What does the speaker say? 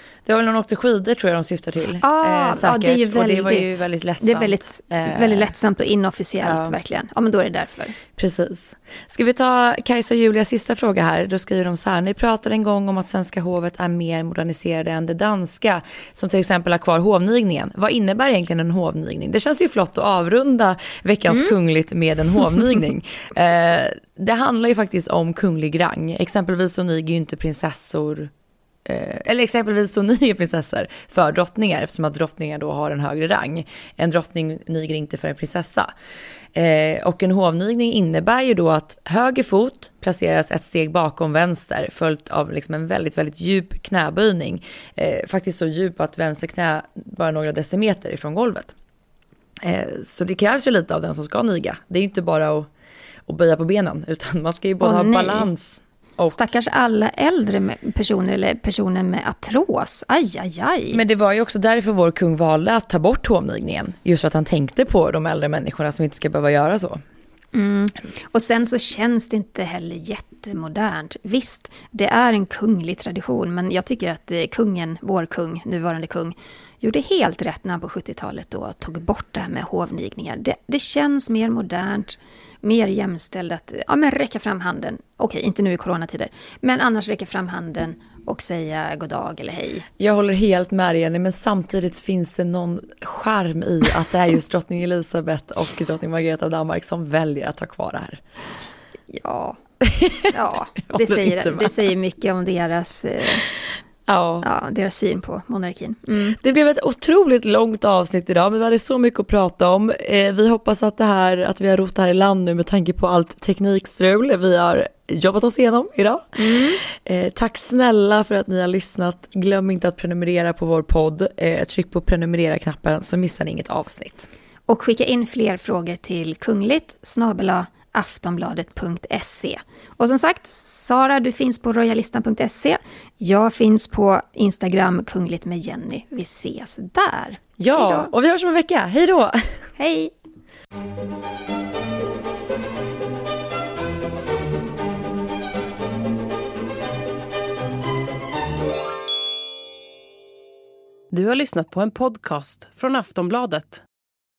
Det var väl när hon åkte skidor tror jag de syftar till. Ah, eh, ja, det är ju säkert. och det var ju väldigt- väldigt lättsamt. Det är väldigt, Eh, väldigt lättsamt och inofficiellt ja. verkligen. Ja, men då är det därför. Precis. Ska vi ta Kajsa och Julias sista fråga här? Då skriver de så här. Ni pratade en gång om att svenska hovet är mer moderniserade än det danska, som till exempel har kvar hovnigningen. Vad innebär egentligen en hovnigning? Det känns ju flott att avrunda veckans kungligt med en hovnigning. eh, det handlar ju faktiskt om kunglig rang. Exempelvis så niger ju inte prinsessor Eh, eller exempelvis så ni är prinsessor för drottningar eftersom att drottningar då har en högre rang. En drottning niger inte för en prinsessa. Eh, och en hovnigning innebär ju då att höger fot placeras ett steg bakom vänster följt av liksom en väldigt, väldigt djup knäböjning. Eh, faktiskt så djup att vänster knä bara några decimeter ifrån golvet. Eh, så det krävs ju lite av den som ska niga. Det är ju inte bara att, att böja på benen utan man ska ju både Åh, ha nej. balans och Stackars alla äldre personer eller personer med artros. Aj, aj, aj. Men det var ju också därför vår kung valde att ta bort hovnigningen. Just för att han tänkte på de äldre människorna som inte ska behöva göra så. Mm. Och sen så känns det inte heller jättemodernt. Visst, det är en kunglig tradition, men jag tycker att eh, kungen, vår kung, nuvarande kung, gjorde helt rätt när han på 70-talet då tog bort det här med hovnigningar. Det, det känns mer modernt, mer jämställt att ja, men räcka fram handen. Okej, inte nu i coronatider, men annars räcka fram handen och säga god dag eller hej. Jag håller helt med Jenny, men samtidigt finns det någon charm i att det är just drottning Elisabeth och drottning Margareta av Danmark som väljer att ha kvar det här. Ja, ja det, säger, det säger mycket om deras, eh, Ja. ja, deras syn på monarkin. Mm. Det blev ett otroligt långt avsnitt idag, men vi hade så mycket att prata om. Eh, vi hoppas att det här, att vi har rott det här i land nu med tanke på allt teknikstrul vi har jobbat oss igenom idag. Eh, tack snälla för att ni har lyssnat. Glöm inte att prenumerera på vår podd. Eh, tryck på prenumerera-knappen så missar ni inget avsnitt. Och skicka in fler frågor till kungligt snabela aftonbladet.se. Och som sagt, Sara, du finns på royalistan.se. Jag finns på Instagram, kungligt med Jenny. Vi ses där. Ja, Hej då. och vi hörs om en vecka. Hej då! Hej! Du har lyssnat på en podcast från Aftonbladet.